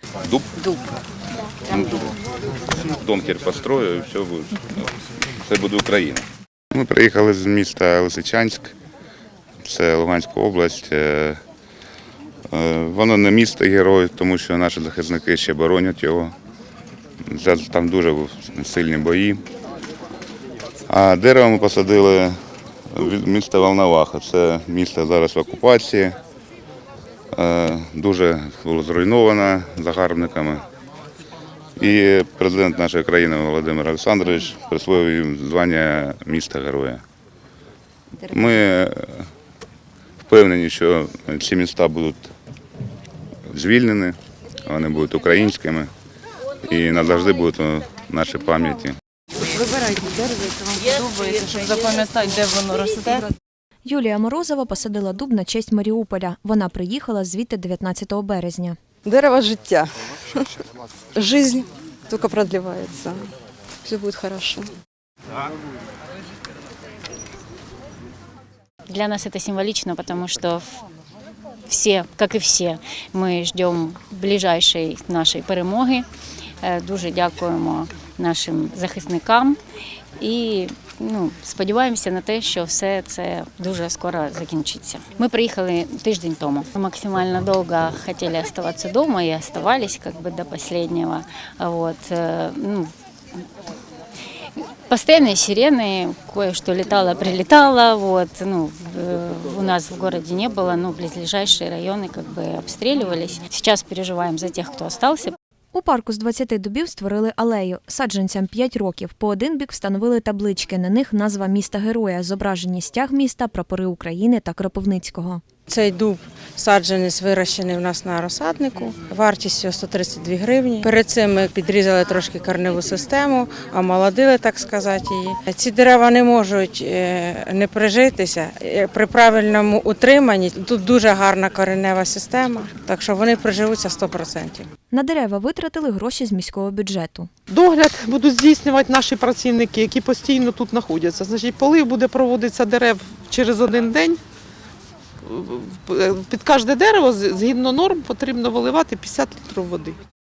Дуб? Дуб. Дом теперь построю, і все буде. Це буде Україна. Ми приїхали з міста Лисичанськ, це Луганська область. Е, е, Воно не місто герой, тому що наші захисники ще боронять його. Зараз Там дуже сильні бої. А дерево ми посадили міста Волноваха. Це місто зараз в окупації. Е, Дуже було зруйновано загарбниками. І президент нашої країни Володимир Олександрович присвоїв їм звання міста героя. Ми е, впевнені, що ці міста будуть звільнені, вони будуть українськими і назавжди будуть у нашій пам'яті. Вибирайте дерево, яке вам подобається, щоб запам'ятати, де воно росте. Юлія Морозова посадила дуб на честь Маріуполя. Вона приїхала звідти 19 березня. Дерево життя. Жизнь только продлевается. Все будет хорошо. Для нас это символично, потому что все, как и все, ми ждемо ближайшої нашої перемоги. Е, Дуже дякуємо нашим захисникам. І ну, сподіваємося на те, що все це дуже скоро закінчиться. Ми приїхали тиждень тому. Ми максимально довго хотіли залишатися вдома і как бы до останнього. Вот. Ну, Постоянные сирены, кое-что летало, прилетало. Вот, ну, у нас в городе не было, но ну, близлежащие районы как бы обстреливались. Сейчас переживаем за тех, кто остался. У парку з 20 дубів створили алею. Саджанцям 5 років. По один бік встановили таблички. На них назва міста героя, зображені стяг міста, прапори України та Кропивницького. Цей дуб саджанець вирощений в нас на розсаднику, вартістю 132 гривні. Перед цим ми підрізали трошки корневу систему, омолодили, так сказати, її. Ці дерева не можуть е, не прижитися е, при правильному утриманні. Тут дуже гарна коренева система, так що вони приживуться 100%. На дерева витратили гроші з міського бюджету. Догляд будуть здійснювати наші працівники, які постійно тут знаходяться. Значить, полив буде проводитися дерев через один день. Під кожне дерево згідно норм потрібно виливати 50 літрів води.